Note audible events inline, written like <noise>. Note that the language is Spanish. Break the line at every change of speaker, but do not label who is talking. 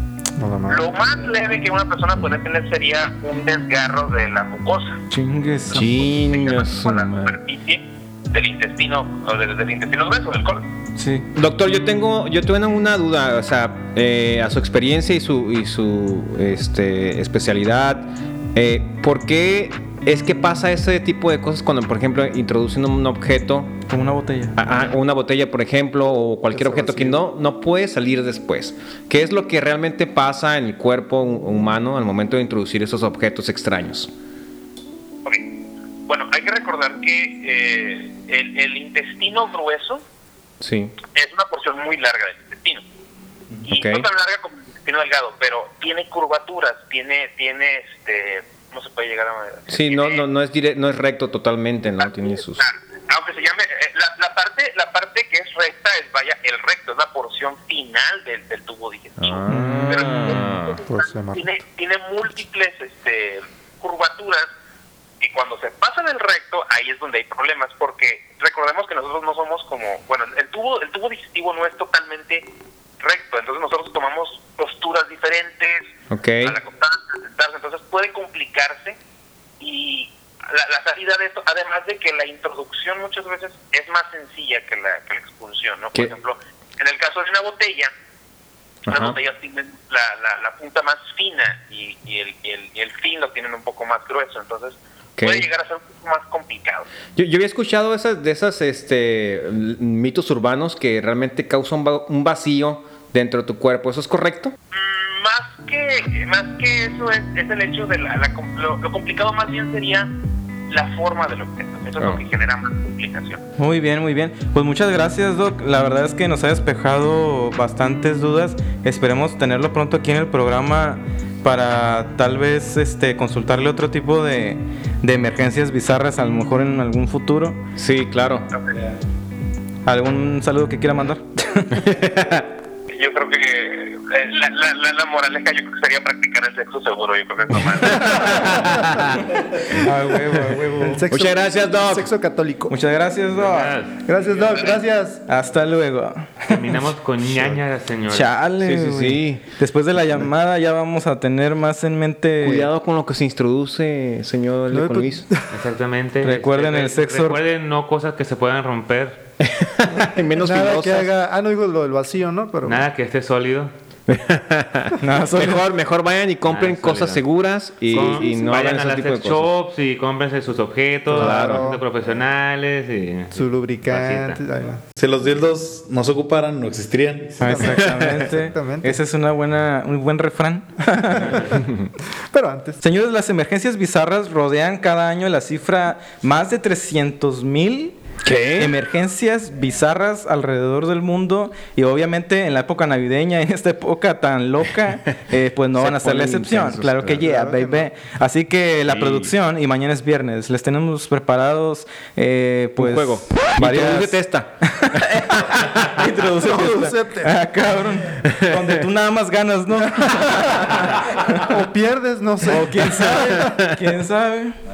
lo más leve que una persona puede tener sería un desgarro de la mucosa
Chingues.
Chingas,
con la
madre.
superficie del intestino, o del, del intestino grueso, del colon.
Sí.
Doctor, yo tengo, yo tengo una duda, o sea, eh, a su experiencia y su, y su este, especialidad, eh, ¿por qué es que pasa ese tipo de cosas cuando, por ejemplo, introducen un objeto,
Como una botella.
a- a una botella, por ejemplo, o cualquier
Que se
objeto que
vacíe.
no, no puede salir después? ¿Qué es lo que realmente pasa en el cuerpo hu- humano al momento de introducir esos objetos extraños?
Ok. Bueno, hay que recordar que eh, el, el intestino grueso
Sí.
es una porción muy larga del intestino. Y
Ok.
no tan larga como el intestino delgado, pero tiene curvaturas, tiene, tiene este, no se puede llegar a...
Sí, no,
tiene-
no, no es directo, no es recto totalmente, ¿no? Tiene sus...
Claro, aunque se llame eh, la, la parte la parte que es recta es vaya el recto es la porción final del, del tubo digestivo
Ah.
Pero el tubo
Por
digestivo
semar-
tiene, tiene múltiples este curvaturas y cuando se pasa del recto ahí es donde hay problemas porque recordemos que nosotros no somos como bueno el tubo el tubo digestivo no es totalmente recto entonces nosotros tomamos posturas diferentes
Ok.
a la constancia, a sentarse. Entonces puede complicarse y la, la salida de esto, además de que la introducción muchas veces es más sencilla que la, que la expulsión, ¿no? Por
¿Qué?
ejemplo, en el caso de una botella,
Ajá.
las botellas tienen la, la, la punta más fina y, y el, y, el, y el fin lo tienen un poco más grueso, entonces
Ok.
puede llegar a ser un poco más complicado.
Yo, yo había escuchado esas, de esas este, l- mitos urbanos que realmente causan va- un vacío dentro de tu cuerpo. ¿Eso es correcto?
Mm, más que más que eso es, es el hecho de la, la com- lo, lo complicado más bien sería la forma del objeto. Eso es
Ah.
lo que genera más complicación.
Muy bien, muy bien. Pues muchas gracias, Doc. La verdad es que nos ha despejado bastantes dudas. Esperemos tenerlo pronto aquí en el programa para tal vez este, consultarle otro tipo de, de emergencias bizarras, a lo mejor en algún futuro.
Sí, claro. <laughs>
¿Algún saludo que quiera mandar?
sí, yo creo que eh, la, la, la, la moraleja yo creo que sería practicar el sexo seguro, yo creo que es lo más.
El sexo-
Mm. Muchas gracias, Doc.
el Sexo católico.
Muchas gracias, Doc.
Gracias, Doc. Gracias.
Hasta luego.
Terminamos con ñaña, señor.
Chale.
Sí, sí,
güey.
sí.
Después de la llamada ya vamos a tener más en mente.
Cuidado con lo que se introduce, señor
No,
Leco
pues-
Luis.
Exactamente.
Recuerden
Este,
el sexo.
Recuerden no cosas que se puedan romper.
Menos
Nada que
fibrosas.
haga. Ah, no digo lo del vacío, ¿no? Pero.
Nada que esté sólido.
<laughs>
Nada, solo-
mejor, mejor vayan y compren
Ah,
cosas
sólido.
seguras y,
Con-
y no
vayan
hagan
a
ese
las
tipo de
sex
cosas.
shops y cómprense sus objetos,
Claro.
objetos profesionales y
Su lubricante.
Vasita.
ahí va.
Si los dildos no se ocuparan, no existirían.
Ah, Exactamente.
Exactamente.
Ese es una buena, un buen refrán. <laughs>
Pero
<laughs>
antes.
Señores, las emergencias bizarras rodean cada año la cifra más de 300 mil
¿Qué?
emergencias bizarras alrededor del mundo y obviamente en la época navideña, <laughs> en esta época tan loca, eh, pues no
<laughs> Se
van a ser la
ponen
excepción.
intensos,
Claro que
claro.
yeah, baby. Así que la
Sí.
producción y mañana es viernes, les tenemos preparados eh, pues
Un juego.
varias
Introdúcete esta.
Introduce
<laughs> Introducete.
<laughs> Ah, cabrón. Donde tú nada más ganas,
<laughs>
¿no?
O pierdes, no sé.
O quién <laughs> sabe, quién sabe.